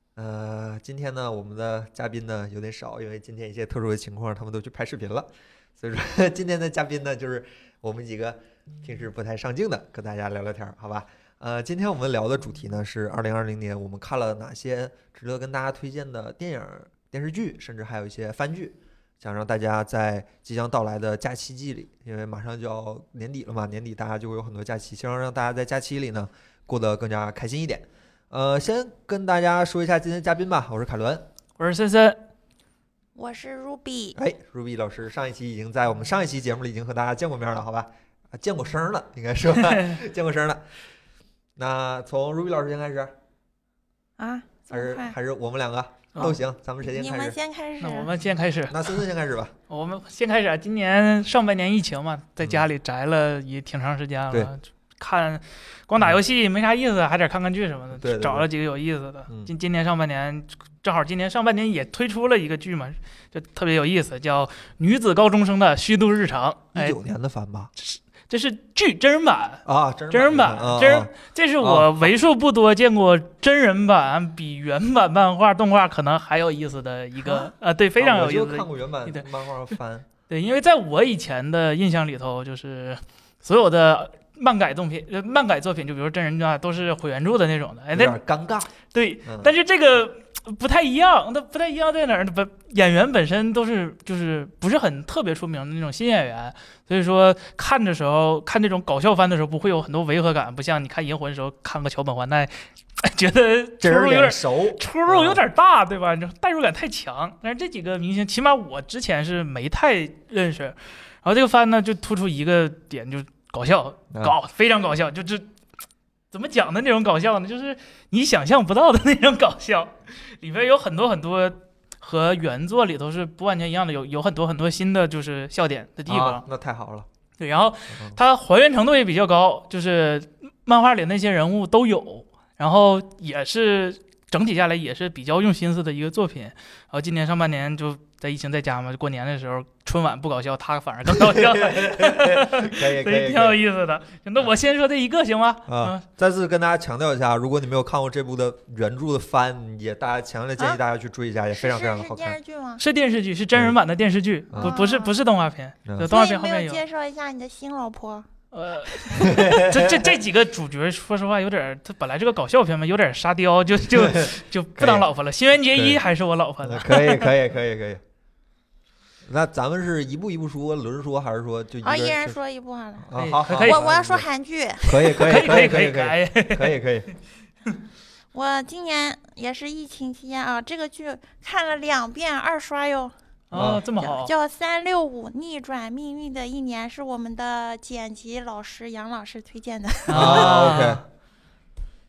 呃，今天呢，我们的嘉宾呢有点少，因为今天一些特殊的情况，他们都去拍视频了。所以说 今天的嘉宾呢，就是我们几个平时不太上镜的，跟大家聊聊天儿，好吧？呃，今天我们聊的主题呢是二零二零年我们看了哪些值得跟大家推荐的电影、电视剧，甚至还有一些番剧，想让大家在即将到来的假期季里，因为马上就要年底了嘛，年底大家就会有很多假期，希望让大家在假期里呢过得更加开心一点。呃，先跟大家说一下今天的嘉宾吧，我是凯伦，我是森森，我是 Ruby，哎，Ruby 老师上一期已经在我们上一期节目里已经和大家见过面了，好吧？啊，见过声儿了，应该说 见过声儿了。那从 Ruby 老师先开始，啊，这还么是快？还是我们两个啊都行，咱们谁你先开们始？先开始那，我们先开始，那森森先开始吧。我们先开始啊。今年上半年疫情嘛，在家里宅了也挺长时间对了，看光打游戏没啥意思，还得看看剧什么的，对对对找了几个有意思的嗯。今今年上半年正好今年上半年也推出了一个剧嘛，就特别有意思，叫《女子高中生的虚度日常》。一哎，九年的番吧？这是剧真人版。啊，真真人版啊，真人啊，这是我为数不多见过真人版比原版漫画、动画可能还有意思的一个啊，呃，对，非常啊有我意思就的一看个。过原版对漫 画番，对，因为在我以前的印象里头，就是所有的漫改动品、呃漫改作品，就比如说真人啊，都是毁原著的那种的。哎，有那点尴尬。对，嗯，但是这个呃不太一样，它不太一样在哪儿呢？本演员本身都是就是不是很特别出名的那种新演员，所以说看的时候看这种搞笑番的时候，不会有很多违和感，不像你看《银魂》的时候看个桥本环奈， 觉得出真人入有点脸熟，出入有点大，对吧？你这代入感太强。但是这几个明星，起码我之前是没太认识。然后这个番呢，就突出一个点，就是搞笑，啊搞非常搞笑，就这怎么讲的那种搞笑呢？就是你想象不到的那种搞笑。里边有很多很多和原作里头是不完全一样的，有有很多很多新的就是笑点的地方。啊，那太 好了。对，然后嗯它还原程度也比较高，就是漫画里那些人物都有，然后也是整体下来也是比较用心思的一个作品。然后今年上半年就在疫情在家嘛，就过年的时候春晚不搞笑，他反而更 搞笑，可以所可以以挺可有以意嗯思的。那我先说这一个行吗？啊！再次跟大家强调一下，如果你没有看过这部的原著的番，也大家强烈建议啊大家去追一下，也哎非是常非常是的好是看电。视剧吗？嗯是电视剧，是真人版的电视剧，嗯不不是不是动画片，嗯就动画啊所以片后面没有有。介绍一下你的新老婆，呃，这这这几个主角，说实话有点儿，他本来这个搞笑片嘛，有点儿沙雕，就 就就不当老婆了。新垣结可以衣还是我老婆呃呢。可以，可以，可以，可以。那咱们是一步一步说，轮说，还是说就一个啊，一人是说一部好了。啊可？以好，可好可以好我我要说好韩剧，可以，可可以，以 可可以可可以，以，可以，哎，可以，可以。我今年也是疫情期间啊，这个剧看了两遍二刷哟，啊哦，这么好，叫《三六五逆转命运的一年》，是我们的剪辑老师杨老师推荐的，啊，OK，